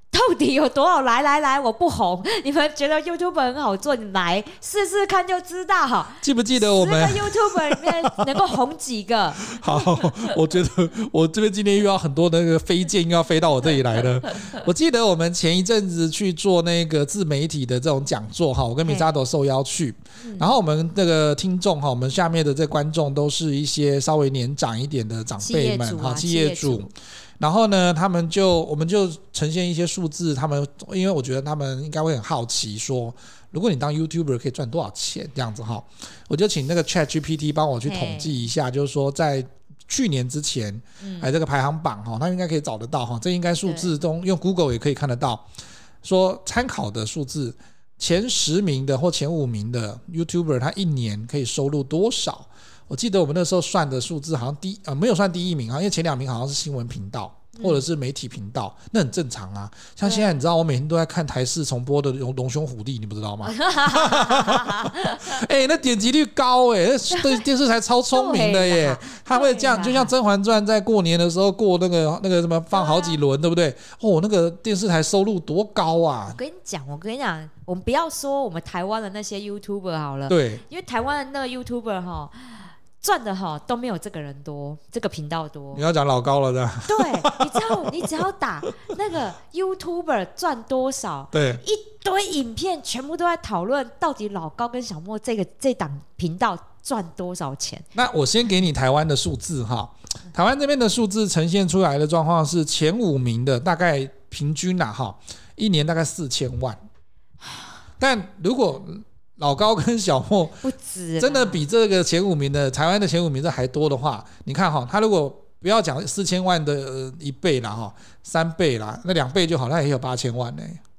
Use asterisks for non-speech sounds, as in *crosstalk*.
到底有多少？来来来，我不红，你们觉得 YouTuber 很好做，你来试试看就知道哈。记不记得我们十个 YouTuber 里面能够红几个？*laughs* 好，我觉得我这边今天又要很多那个飞剑又要飞到我这里来了。我记得我们前一阵子去做那个自媒体的这种讲座哈，我跟米扎朵受邀去，然后我们这个听众哈，我们下面的这观众都是一些稍微年长一点的长辈们哈，企业主。然后呢，他们就我们就呈现一些数字，他们因为我觉得他们应该会很好奇，说如果你当 YouTuber 可以赚多少钱这样子哈，我就请那个 ChatGPT 帮我去统计一下，就是说在去年之前，哎这个排行榜哈，他应该可以找得到哈，这应该数字中用 Google 也可以看得到，说参考的数字前十名的或前五名的 YouTuber，他一年可以收入多少？我记得我们那时候算的数字好像第呃没有算第一名啊，因为前两名好像是新闻频道或者是媒体频道，嗯、那很正常啊。像现在你知道我每天都在看台视重播的龙龙兄虎弟，你不知道吗？*laughs* *laughs* 哎、欸，那点击率高哎、欸，那对电视台超聪明的耶，他会这样，就像《甄嬛传》在过年的时候过那个那个什么放好几轮，对不对？哦，那个电视台收入多高啊！我跟你讲，我跟你讲，我们不要说我们台湾的那些 YouTuber 好了，对，因为台湾的那个 YouTuber 哈。赚的哈都没有这个人多，这个频道多。你要讲老高了的。对，你知道，你只要打那个 YouTuber 赚多少，对，一堆影片全部都在讨论到底老高跟小莫这个这档频道赚多少钱。那我先给你台湾的数字哈，台湾这边的数字呈现出来的状况是前五名的大概平均呐哈，一年大概四千万，但如果。老高跟小莫 *laughs* 不止，真的比这个前五名的台湾的前五名这还多的话，你看哈，他如果不要讲四千万的一倍啦哈，三倍啦，那两倍就好，那也有八千万呢。